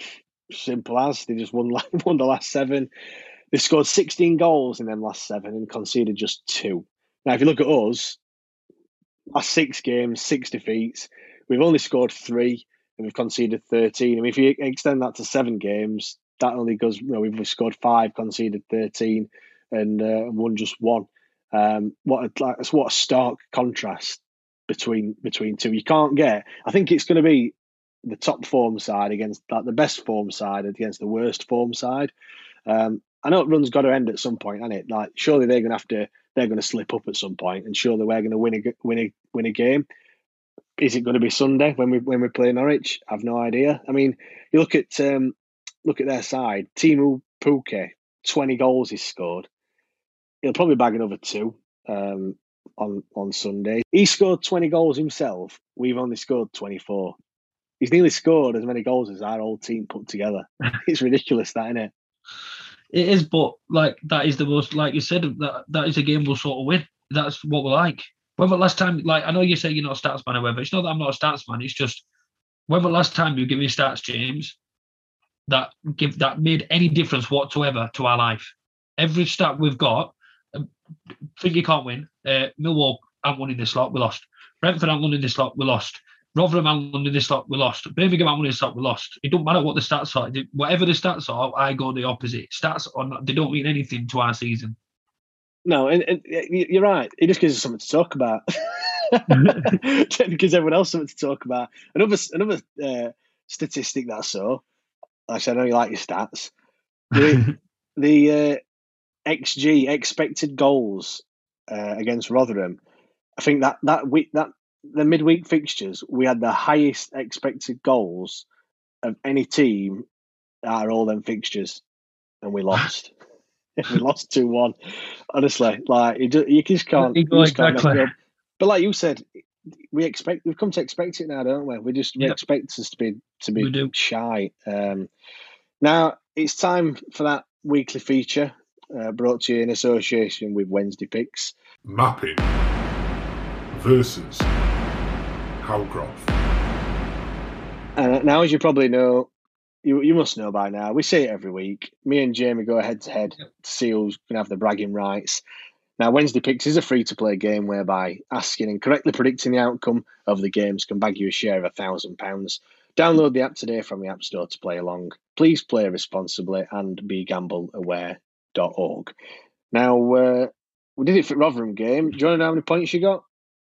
Simple as they just won won the last seven. They scored 16 goals in them last seven and conceded just two. Now, if you look at us, last six games, six defeats. we've only scored three and we've conceded 13. I mean, if you extend that to seven games, that only goes, you know, we've scored five, conceded 13, and uh, won just one. Um, what a, like, what a stark contrast between between two. You can't get. I think it's going to be the top form side against like the best form side against the worst form side. Um, I know it run's got to end at some point, and it like surely they're going to have to they're going to slip up at some point, and surely we're going to win a win a win a game. Is it going to be Sunday when we when we play Norwich? I've no idea. I mean, you look at um, look at their side. Teemu Pukki, twenty goals he's scored. He'll probably bag another two um, on on Sunday. He scored twenty goals himself. We've only scored twenty four. He's nearly scored as many goals as our whole team put together. it's ridiculous, that isn't it? It is, but like that is the most, like you said, that that is a game we'll sort of win. That's what we like. Whether last time, like I know you say you're not a stats man, however, it's not that I'm not a stats man. It's just whether last time you give me stats, James, that give that made any difference whatsoever to our life. Every stat we've got, um, think you can't win. Uh, Millwall haven't won in this lot, we lost. Brentford haven't won in this lot, we lost. Rotherham haven't won in this lot, we lost. Birmingham haven't won in this lot, we lost. It don't matter what the stats are. Whatever the stats are, I go the opposite. Stats are not, they don't mean anything to our season. No, and, and you're right. It just gives us something to talk about. it gives everyone else something to talk about. Another another uh, statistic that I saw. Actually, I said, I know you like your stats. The, the uh, XG expected goals uh, against Rotherham. I think that that week that the midweek fixtures we had the highest expected goals of any team out of all them fixtures, and we lost. we lost two one. Honestly, like you, just, you just can't. You just can't exactly. But like you said, we expect we've come to expect it now, don't we? We just we expect us to be to be shy. Um, now it's time for that weekly feature uh, brought to you in association with Wednesday Picks. Mapping versus Howcroft. And now, as you probably know, you you must know by now. We say it every week. Me and Jamie go head to head to see who's going to have the bragging rights. Now, Wednesday Picks is a free to play game whereby asking and correctly predicting the outcome of the games can bag you a share of a thousand pounds. Download the app today from the App Store to play along. Please play responsibly and be gambleaware.org. Now, uh, we did it for Rotherham game. Do you want to know how many points you got?